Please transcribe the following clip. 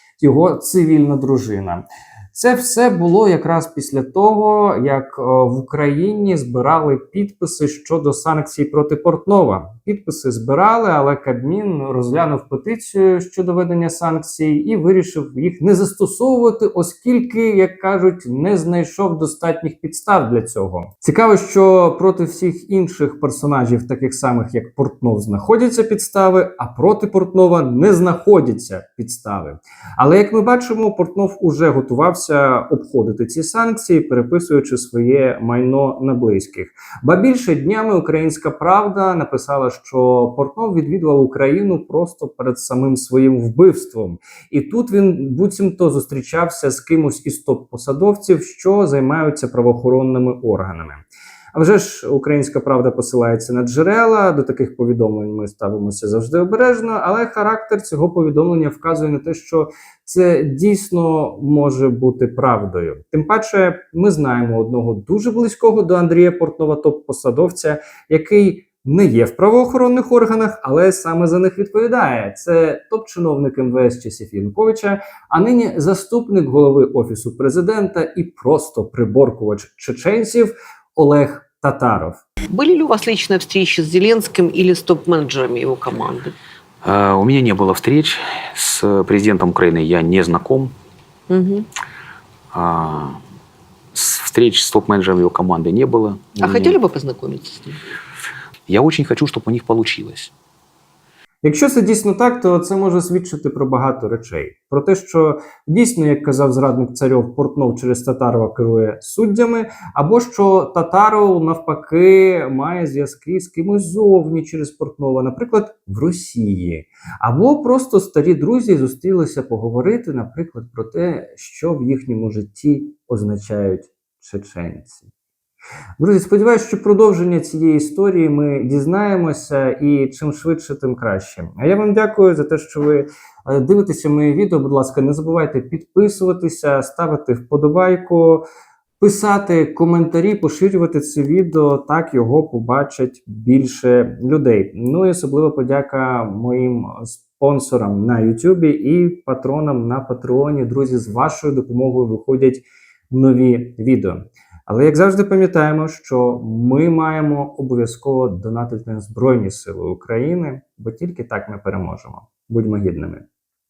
його цивільна дружина. Це все було якраз після того, як е, в Україні збирали підписи щодо санкцій проти Портнова. Підписи збирали, але Кабмін розглянув петицію щодо ведення санкцій і вирішив їх не застосовувати, оскільки, як кажуть, не знайшов достатніх підстав для цього. Цікаво, що проти всіх інших персонажів, таких самих як Портнов, знаходяться підстави, а проти Портнова не знаходяться підстави. Але як ми бачимо, Портнов уже готувався обходити ці санкції, переписуючи своє майно на близьких. Ба більше днями Українська Правда написала, що Портнов відвідував Україну просто перед самим своїм вбивством, і тут він буцімто зустрічався з кимось із топ-посадовців, що займаються правоохоронними органами. А вже ж українська правда посилається на джерела. До таких повідомлень ми ставимося завжди обережно, але характер цього повідомлення вказує на те, що це дійсно може бути правдою. Тим паче, ми знаємо одного дуже близького до Андрія Портнова, топ-посадовця, який не є в правоохоронних органах, але саме за них відповідає. Це топ-чиновник МВС часів Януковича, а нині заступник голови офісу президента і просто приборкувач чеченців Олег Татаров. Были ли у вас личные встречи с Зеленским или с топ-менеджерами его команды? Э, У меня не было встреч с президентом Украины, я не знаком. Мгм. А, Встреч с топ-менеджером его команды не было. А хотели бы познакомиться с ним? Я очень хочу, чтобы у них получилось. Якщо це дійсно так, то це може свідчити про багато речей. Про те, що дійсно, як казав зрадник царьов, Портнов через Татарова керує суддями, або що Татаров навпаки має зв'язки з кимось зовні через Портнова, наприклад, в Росії, або просто старі друзі зустрілися поговорити, наприклад, про те, що в їхньому житті означають чеченці. Друзі, сподіваюся, що продовження цієї історії ми дізнаємося, і чим швидше, тим краще. А я вам дякую за те, що ви е, дивитеся моє відео. Будь ласка, не забувайте підписуватися, ставити вподобайку, писати коментарі, поширювати це відео. Так його побачать більше людей. Ну і особливо подяка моїм спонсорам на Ютубі і патронам на Патреоні. Друзі, з вашою допомогою виходять нові відео. Але як завжди пам'ятаємо, що ми маємо обов'язково донатити на Збройні Сили України, бо тільки так ми переможемо. Будьмо гідними.